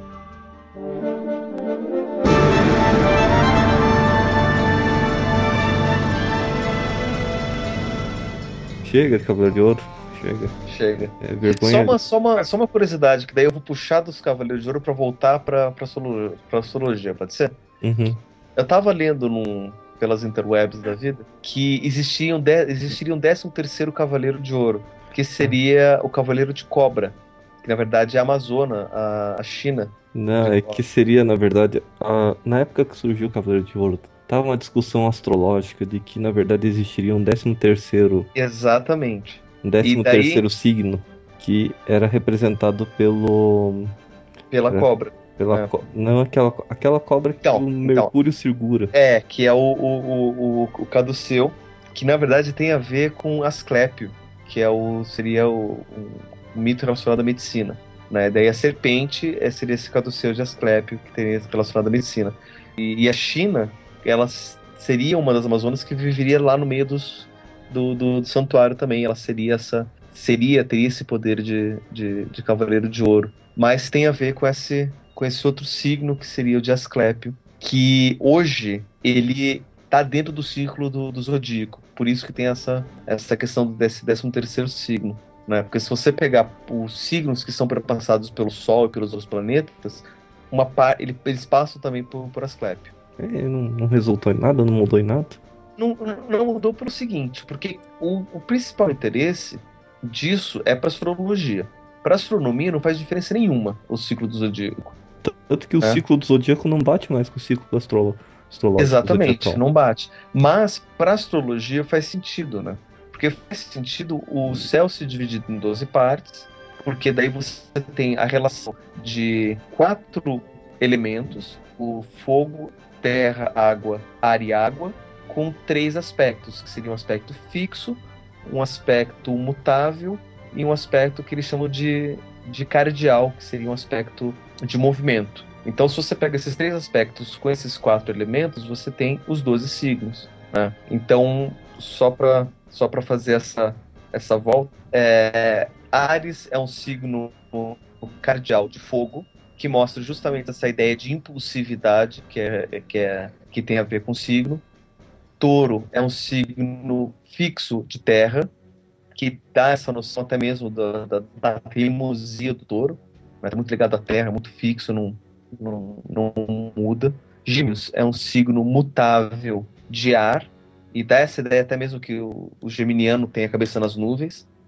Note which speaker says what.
Speaker 1: Chega, Cavaleiro de Ouro. Chega.
Speaker 2: Chega.
Speaker 1: É
Speaker 2: Só
Speaker 1: vergonha.
Speaker 2: uma, só, uma, só uma curiosidade, que daí eu vou puxar dos Cavaleiros de Ouro pra voltar pra, pra, astrolo- pra astrologia, pode ser?
Speaker 1: Uhum.
Speaker 2: Eu tava lendo num, pelas interwebs da vida que existiam de, existiria um 13 terceiro Cavaleiro de Ouro, que seria o Cavaleiro de Cobra, que na verdade é a Amazona, a, a China.
Speaker 1: Não, é que seria, na verdade, a- na época que surgiu o Cavaleiro de Ouro, tava uma discussão astrológica de que, na verdade, existiria um 13 terceiro,
Speaker 2: Exatamente.
Speaker 1: um 13
Speaker 2: daí-
Speaker 1: terceiro signo que era representado pelo
Speaker 2: Pela
Speaker 1: É.
Speaker 2: cobra.
Speaker 1: pela
Speaker 2: É.
Speaker 1: co- não aquela aquela cobra que
Speaker 2: Então,
Speaker 1: o
Speaker 2: então.
Speaker 1: Mercúrio segura.
Speaker 2: É, que é o, o, o, o, o caduceu, que na verdade tem a ver com Asclépio, que é o, seria o, o mito relacionado à medicina. Né? Daí a serpente é, seria esse caduceu de Asclépio, que teria relacionado à medicina. E, e a China, ela seria uma das Amazonas que viveria lá no meio dos, do, do, do santuário também. Ela seria essa. Seria, teria esse poder de, de, de cavaleiro de ouro. Mas tem a ver com esse, com esse outro signo que seria o de Asclépio, que hoje ele tá dentro do círculo do, do zodíaco. Por isso que tem essa, essa questão desse 13 terceiro signo. Né? Porque se você pegar os signos que são passados pelo Sol e pelos outros planetas, uma par, ele- eles passam também por, por.
Speaker 1: É, não, não resultou em nada, não mudou em nada.
Speaker 2: Não, não mudou pelo seguinte, porque o, o principal interesse disso é para astrologia. Para astronomia não faz diferença nenhuma o ciclo do zodíaco.
Speaker 1: Tanto que o
Speaker 2: É.
Speaker 1: ciclo do zodíaco não bate mais com o ciclo do astrolo, astrológico.
Speaker 2: Exatamente,
Speaker 1: zodiacal.
Speaker 2: não bate. Mas para astrologia faz sentido, né? Porque faz sentido o céu se dividir em 12 partes, porque daí você tem a relação de quatro elementos: o fogo, terra, água, ar e água, com três aspectos, que seria um aspecto fixo, um aspecto mutável e um aspecto que eles chamam de, de cardial, que seria um aspecto de movimento. Então, se você pega esses três aspectos com esses quatro elementos, você tem os 12 signos. né? Então, só para só fazer essa, essa volta, é, Ares é um signo cardial de fogo, que mostra justamente essa ideia de impulsividade que, é, que, é, que tem a ver com signo. Touro é um signo fixo de terra, que dá essa noção até mesmo da, da, da teimosia do touro. Mas é muito ligado à terra, muito fixo, não, não, não muda. Gêmeos é um signo mutável de ar, e dá essa ideia até mesmo que o, o geminiano tem a cabeça nas nuvens.